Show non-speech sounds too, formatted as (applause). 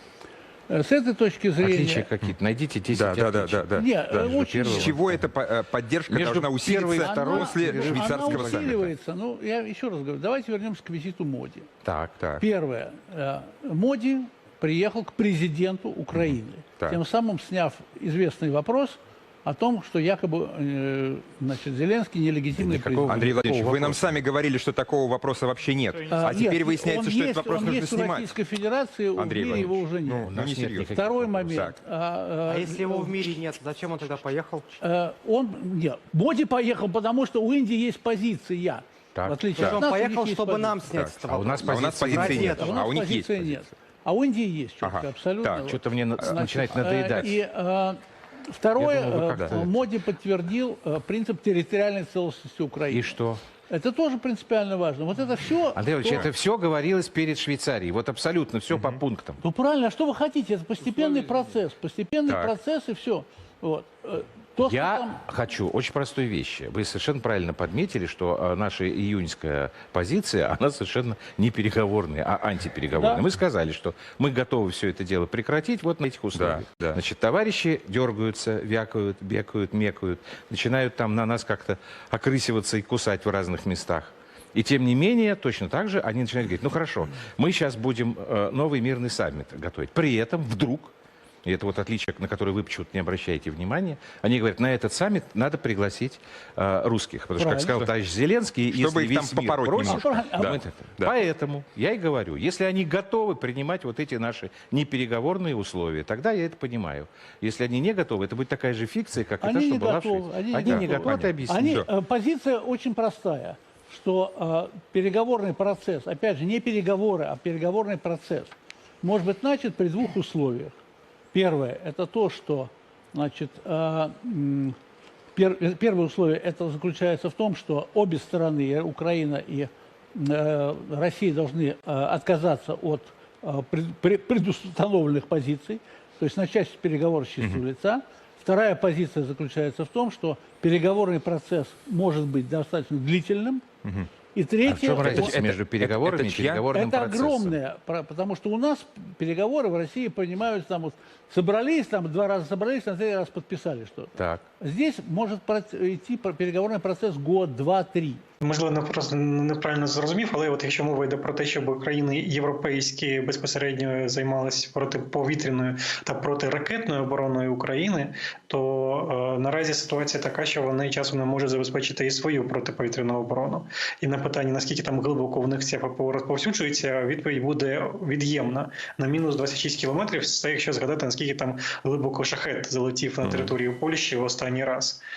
С этой точки зрения... Отличия какие-то. Найдите 10 Да, да, да, отличий. да, да. Не, Да. э, Между очень С чего эта по- поддержка Между должна усилиться второй после режим. швейцарского она саммита? усиливается. Ну, я еще раз говорю, давайте вернемся к визиту Моди. Так, Так. Первое. Моди приехал к президенту Украины, Так. тем самым сняв известный вопрос о том, что якобы э, значит, Зеленский нелегитимный Никакого- президент. Андрей Владимирович, вы нам сами говорили, что такого вопроса вообще нет. А, А теперь нет, выясняется, он что есть, этот вопрос он нужно есть в снимать. Российской Федерации, Андрей в мире его уже нет. ну, У нас не нет никаких Второй момент. Так. А, А э, если его в мире нет, зачем он тогда поехал? э, он, нет, Моди поехал, потому что у Индии есть позиция. Так. В отличие Он от нас, у них поехал, чтобы нам позиция. снять Так. с А у нас А у нас позиции позиции нет. А у А нас них есть позиции нет. позиция. А у Индии есть четко, Ага. абсолютно. Так, Что-то мне на- начинает надоедать. И Второе, думаю, э, э, Моди подтвердил э, принцип территориальной целостности Украины. И что? Это тоже принципиально важно. Вот это все... Андрей Ильич, это все говорилось перед Швейцарией. Вот абсолютно все угу. по пунктам. Ну правильно, а что вы хотите? Это постепенный процесс. Постепенный так. процесс и все. Вот. То, Я там- хочу очень простой вещи. Вы совершенно правильно подметили, что э, наша июньская позиция, (laughs) она совершенно не переговорная, а антипереговорная. Да. Мы сказали, что мы готовы все это дело прекратить вот на этих условиях. да. Значит, товарищи дергаются, вякают, бекают, мекают, начинают там на нас как-то окрысиваться и кусать в разных местах. И тем не менее, точно так же они начинают говорить, ну хорошо, мы сейчас будем э, новый мирный саммит готовить. При этом вдруг и это вот отличие, на которое вы почему-то не обращаете внимания. Они говорят, на этот саммит надо пригласить э, русских. Потому что, как сказал товарищ Зеленский, Чтобы если их там весь мир просит. А, Да, это- да. Поэтому я и говорю, если они готовы принимать вот эти наши непереговорные условия, тогда я это понимаю. Если они не готовы, это будет такая же фикция, как и та, Они что была в готовы. Швеции. Они, Они не не готовы, это. Они, э, позиция очень простая, что э, переговорный процесс, опять же, не переговоры, а переговорный процесс, может быть начат при двух условиях. Первое – это то, что значит, первое условие это заключается в том, что обе стороны, Украина и э, Россия, должны отказаться от предустановленных позиций, то есть начать переговоры с чистого лица. Вторая позиция заключается в том, что переговорный процесс может быть достаточно длительным, И третье... А это, между переговорами это, и переговорным это процессом? Потому что у нас переговоры в России понимают, там вот собрались, там два раза собрались, на третий раз подписали что-то. Так. Здесь может идти переговорний процес год, два, три. Можливо, не просто неправильно зрозумів, але от якщо мова йде про те, щоб країни європейські безпосередньо займалися протиповітряною та протиракетною обороною України, то е, наразі ситуація така, що вони часом не можуть забезпечити і свою протиповітряну оборону, і на питання, наскільки там глибоко в них ця ППО розповсюджується, відповідь буде від'ємна на мінус 26 кілометрів. Це якщо згадати, наскільки там глибоко шахет залетів на територію Польщі в останній раз.